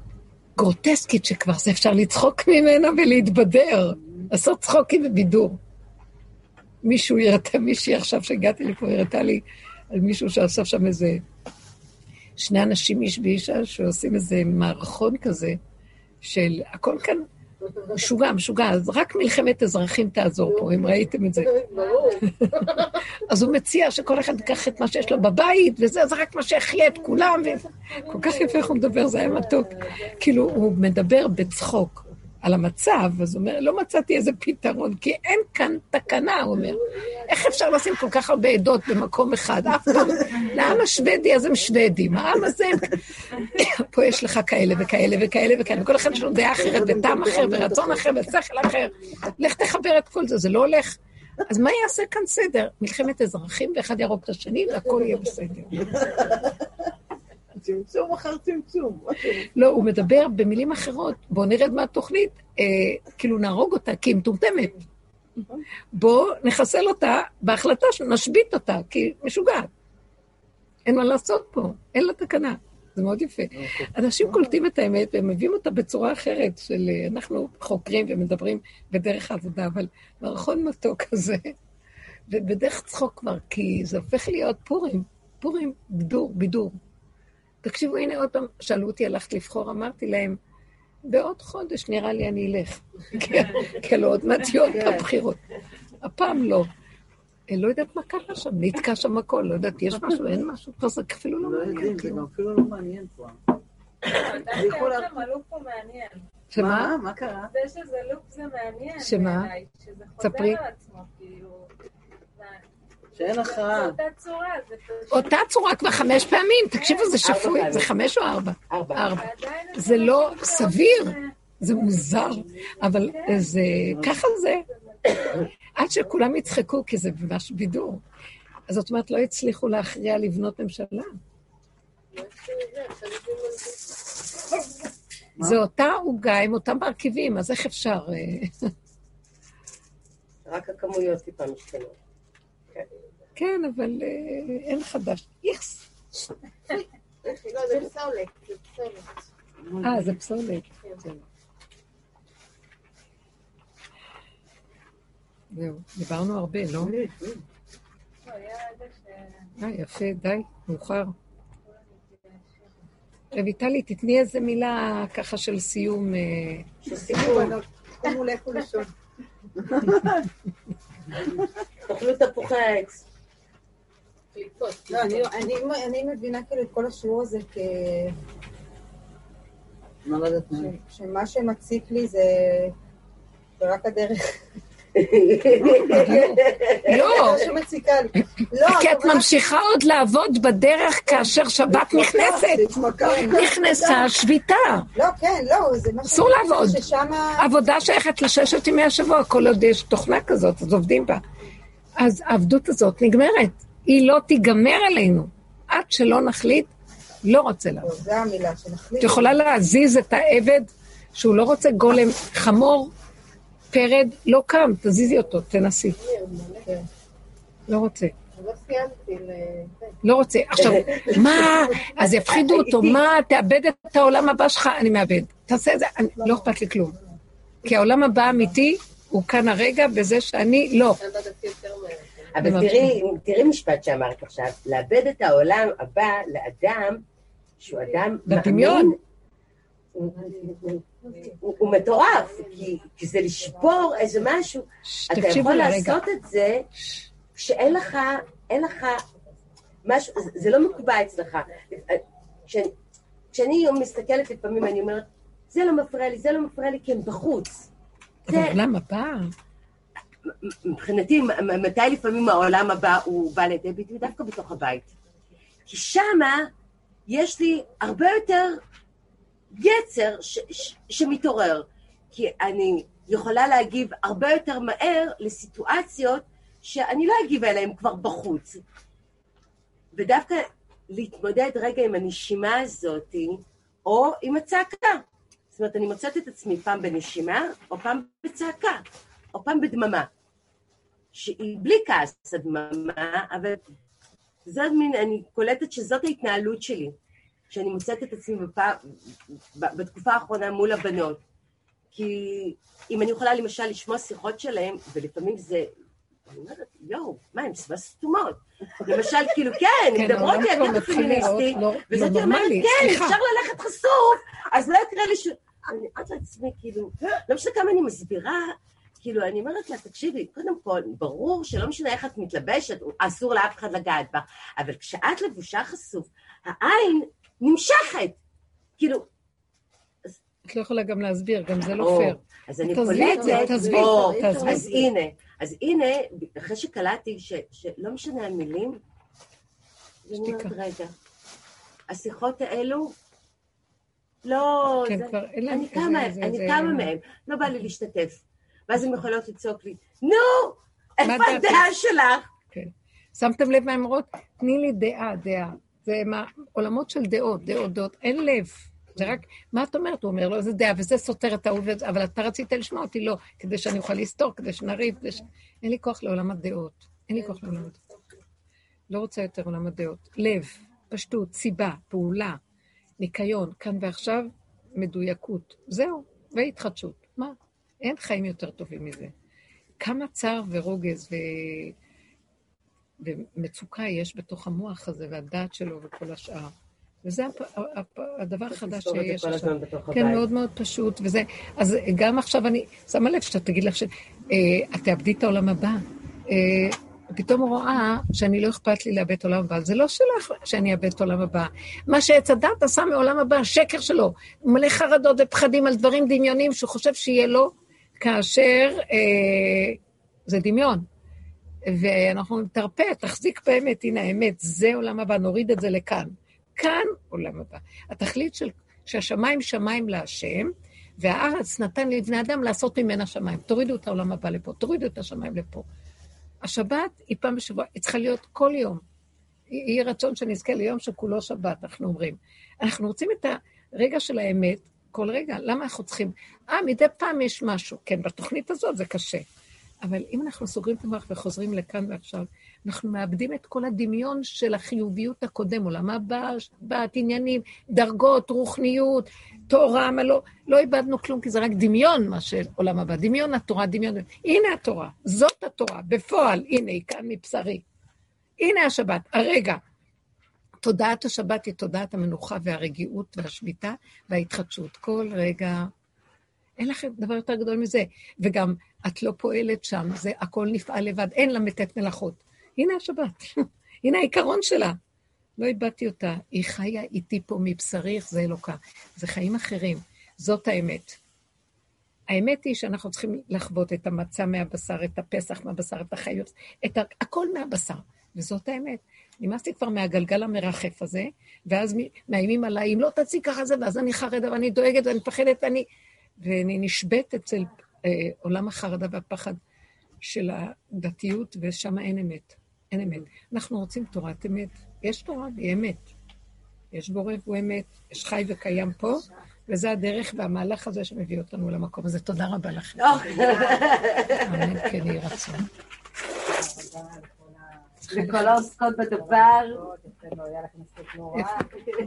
גרוטסקית, שכבר זה אפשר לצחוק ממנה ולהתבדר, לעשות צחוקים ובידור. מישהו יראתה, מישהי עכשיו שהגעתי לפה, הראתה לי על מישהו שעשה שם איזה שני אנשים, איש ואישה, שעושים איזה מערכון כזה, של הכל כאן משוגע, משוגע, אז רק מלחמת אזרחים תעזור פה, אם ראיתם את זה. אז הוא מציע שכל אחד ייקח את מה שיש לו בבית, וזה, זה רק מה שיחיה את כולם, וכל כך יפה איך הוא מדבר, זה היה מתוק. כאילו, הוא מדבר בצחוק. על המצב, אז הוא אומר, לא מצאתי איזה פתרון, כי אין כאן תקנה, הוא אומר. איך אפשר לשים כל כך הרבה עדות במקום אחד? אף פעם, לעם השוודי אז הם שוודים, העם הזה, פה יש לך כאלה וכאלה וכאלה וכאלה, וכל אחד יש לו דעה אחרת, וטעם אחר, ורצון אחר, ושכל אחר. לך תחבר את כל זה, זה לא הולך. אז מה יעשה כאן סדר? מלחמת אזרחים, ואחד יהרוג את השני, והכל יהיה בסדר. צמצום אחר צמצום. לא, הוא מדבר במילים אחרות, בואו נרד מהתוכנית, אה, כאילו נהרוג אותה, כי היא מטומטמת. בואו נחסל אותה בהחלטה שנשבית אותה, כי היא משוגעת. אין מה לעשות פה, אין לה תקנה. זה מאוד יפה. אנשים קולטים את האמת והם מביאים אותה בצורה אחרת, של אה, אנחנו חוקרים ומדברים בדרך העבודה, אבל מערכון מתוק כזה, ובדרך צחוק כבר, כי זה הופך להיות פורים, פורים, בידור, בידור. תקשיבו, הנה עוד פעם, שאלו אותי, הלכת לבחור, אמרתי להם, בעוד חודש נראה לי אני אלך. כי לא עוד מעט יהיו עוד פעם בחירות. הפעם לא. אני לא יודעת מה קרה שם, נתקע שם הכל, לא יודעת, יש משהו, אין משהו, פה זה אפילו לא מעניין. זה אפילו לא מעניין כבר. שמה? מה קרה? זה שזה לופ זה מעניין. שמה? בעיניי, שזה ספרי. חוזר על עצמו, כאילו. שאין הכרעה. באותה צורה, זה פשוט... אותה צורה כבר חמש פעמים, תקשיבו, זה שפוי, זה חמש או ארבע? ארבע. זה לא סביר, זה מוזר, אבל זה, ככה זה. עד שכולם יצחקו, כי זה ממש בידור. אז זאת אומרת, לא הצליחו להכריע לבנות ממשלה. זה אותה עוגה עם אותם מרכיבים, אז איך אפשר... אה, רק הכמויות טיפה משתנות. כן, אבל אה, אין חדש. איכס. לא, זה פסולת. אה, זה פסולת. זהו, דיברנו הרבה, לא? לא. אה, יפה, די, מאוחר. רויטלי, תתני איזה מילה ככה של סיום. אה, סיכון. קומו לכו לישון. תאכלו תפוחי העץ. קליפות. לא, אני- אני- אני מבינה כאילו את כל השיעור הזה כ... מה לא יודעת מה. ש- שמה שמציק לי זה זה רק הדרך. לא, מה שמציקה לי. לא, כי את ממשיכה עוד לעבוד בדרך כאשר שבת נכנסת. נכנסה השביתה. לא, כן, לא, זה מה אסור שאני אומרת, לעבוד. עבודה שייכת לששת ימי השבוע, כל עוד יש תוכנה כזאת, אז עובדים בה. אז העבדות הזאת נגמרת. היא לא תיגמר עלינו. עד שלא נחליט, לא רוצה לעבוד. זה המילה, שנחליט. את יכולה להזיז את העבד שהוא לא רוצה גולם, חמור, פרד, לא קם, תזיזי אותו, תנסי. לא רוצה. לא. לא רוצה. עכשיו, מה? אז יפחידו אותו, מה? תאבד את העולם הבא שלך, אני מאבד. תעשה את זה, לא אכפת לי כלום. כי העולם הבא האמיתי הוא כאן הרגע בזה שאני לא. אבל. תראי, תראי משפט שאמרת עכשיו, לאבד את העולם הבא לאדם שהוא אדם. מאמין, הוא- מטורף, כי- כי זה לשבור איזה משהו. ש- אתה יכול. לעשות את זה כשאין לך, אין לך משהו, זה- לא מקובע אצלך. כשאני- מסתכלת לפעמים, אני אומרת, זה לא מפריע לי, זה לא מפריע לי, כי הם בחוץ. אבל זה- העולם הבא, מבחינתי, מתי לפעמים העולם הבא הוא בא לידי ביטוי? דווקא בתוך הבית. כי שמה יש לי הרבה יותר יצר ש- ש- שמתעורר. כי אני יכולה להגיב הרבה יותר מהר לסיטואציות שאני לא אגיב אליהן כבר בחוץ. ודווקא להתמודד רגע עם הנשימה הזאת, או עם הצעקה. זאת אומרת, אני מוצאת את עצמי פעם בנשימה, או פעם בצעקה, או פעם בדממה. שהיא בלי כעס הדממה, אבל זאת מין, אני קולטת שזאת ההתנהלות שלי, שאני מוצאת את עצמי בפע... ב- בתקופה האחרונה מול הבנות. כי אם אני יכולה למשל לשמוע שיחות שלהם, ולפעמים זה, אני אומרת, יואו, מה, הן סביבה סתומות. למשל, כאילו, כן, הן כן, מדברות לי על להיראות פמיניסטי, לא- לא וזאת אומרת, כן. אפשר ללכת חשוף, אז לא יקרה לי ש... אני אומרת לעצמי, כאילו, לא משנה כמה אני מסבירה, כאילו, אני אומרת לה, תקשיבי, קודם כל, ברור שלא משנה איך את מתלבשת, אסור לאף אחד לגעת בה, אבל כשאת לבושה חשוף, העין נמשכת. כאילו, את לא יכולה גם להסביר, גם זה לא פייר. אז אני קולטת. אז הנה, אז הנה, אחרי שקלטתי שלא משנה המילים, שתיקה. רגע, השיחות האלו, לא, כן, זה- כבר אני זה- אני קמה מהם, לא בא לי להשתתף. ואז הן יכולות לצעוק לי, נו, איפה? הדעה שלך? כן. שמתם לב מה הן אומרות? תני לי דעה, דעה. זה מה, עולמות של דעות, דעות, דעות, אין לב. זה רק, מה את אומרת? הוא אומר לו, זה דעה, וזה סותר את ההוא, אבל אתה רצית לשמוע אותי, לא, כדי שאני אוכל לסתור, כדי שנריב, כדי ש... אין לי כוח לעולם הדעות. אין לי כוח לעולם הדעות. לא רוצה יותר עולם הדעות. לב, פשטות, סיבה, פעולה, ניקיון, כאן ועכשיו, מדויקות. זהו, והתחדשות. מה? אין חיים יותר טובים מזה. כמה צער ורוגז ו... ומצוקה יש בתוך המוח הזה, והדעת שלו וכל השאר. וזה הפ... הפ... הדבר החדש שיש עכשיו. כן. מאוד מאוד פשוט, וזה... אז גם עכשיו אני שמה לב שאתה תגיד לך ש... אה, את תאבדי את העולם הבא. אה, פתאום רואה שאני לא אכפת לי לאבד את העולם הבא. זה לא שלך שאני אאבד את העולם הבא. מה שעץ הדת עשה מעולם הבא, שקר שלו. מלא חרדות ופחדים על דברים דמיוניים שהוא חושב שיהיה לו, כאשר אה, זה דמיון. ואנחנו נתרפא, תחזיק באמת, הנה האמת, זה עולם הבא, נוריד את זה לכאן. כאן עולם הבא. התכלית של שהשמיים שמיים להשם, והארץ נתן לבני אדם לעשות ממנה שמיים. תורידו את העולם הבא לפה, תורידו את השמיים לפה. השבת היא פעם בשבוע, היא צריכה להיות כל יום. יהי רצון שנזכה ליום שכולו שבת, אנחנו אומרים. אנחנו רוצים את הרגע של האמת כל רגע. למה אנחנו צריכים? אה, מדי פעם יש משהו. כן, בתוכנית הזאת זה קשה. אבל אם אנחנו סוגרים את המוח וחוזרים לכאן ועכשיו, אנחנו מאבדים את כל הדמיון של החיוביות הקודם, עולם הבא, בת, עניינים, דרגות, רוחניות, תורה, מה לא, לא איבדנו כלום, כי זה רק דמיון מה של עולם הבא. דמיון התורה, דמיון... הנה התורה, זאת התורה, בפועל, הנה, היא כאן מבשרי. הנה השבת, הרגע. תודעת השבת היא תודעת המנוחה והרגיעות והשביתה וההתחדשות. כל רגע, אין לכם דבר יותר גדול מזה. וגם, את לא פועלת שם, זה הכל נפעל לבד, אין לה מתת מלאכות. הנה השבת, הנה העיקרון שלה. לא איבדתי אותה, היא חיה איתי פה מבשרי, זה אלוקה. זה חיים אחרים, זאת האמת. האמת היא שאנחנו צריכים לחוות את המצה מהבשר, את הפסח מהבשר, את החיות, את. הכל מהבשר, וזאת האמת. נמאסתי כבר מהגלגל המרחף הזה, ואז מאיימים עליי, אם לא תציג ככה זה, ואז אני חרדה ואני דואגת ואני מפחדת ואני... ואני נשבית אצל אה, עולם החרדה והפחד של הדתיות, ושם אין אמת. אין אמת. אנחנו רוצים תורת אמת. יש תורה והיא אמת. יש בורא והוא אמת, יש חי וקיים פה, וזה הדרך והמהלך הזה שמביא אותנו למקום הזה. תודה רבה לכם. אמן כן יהי רצון. לכל העוסקות בדבר.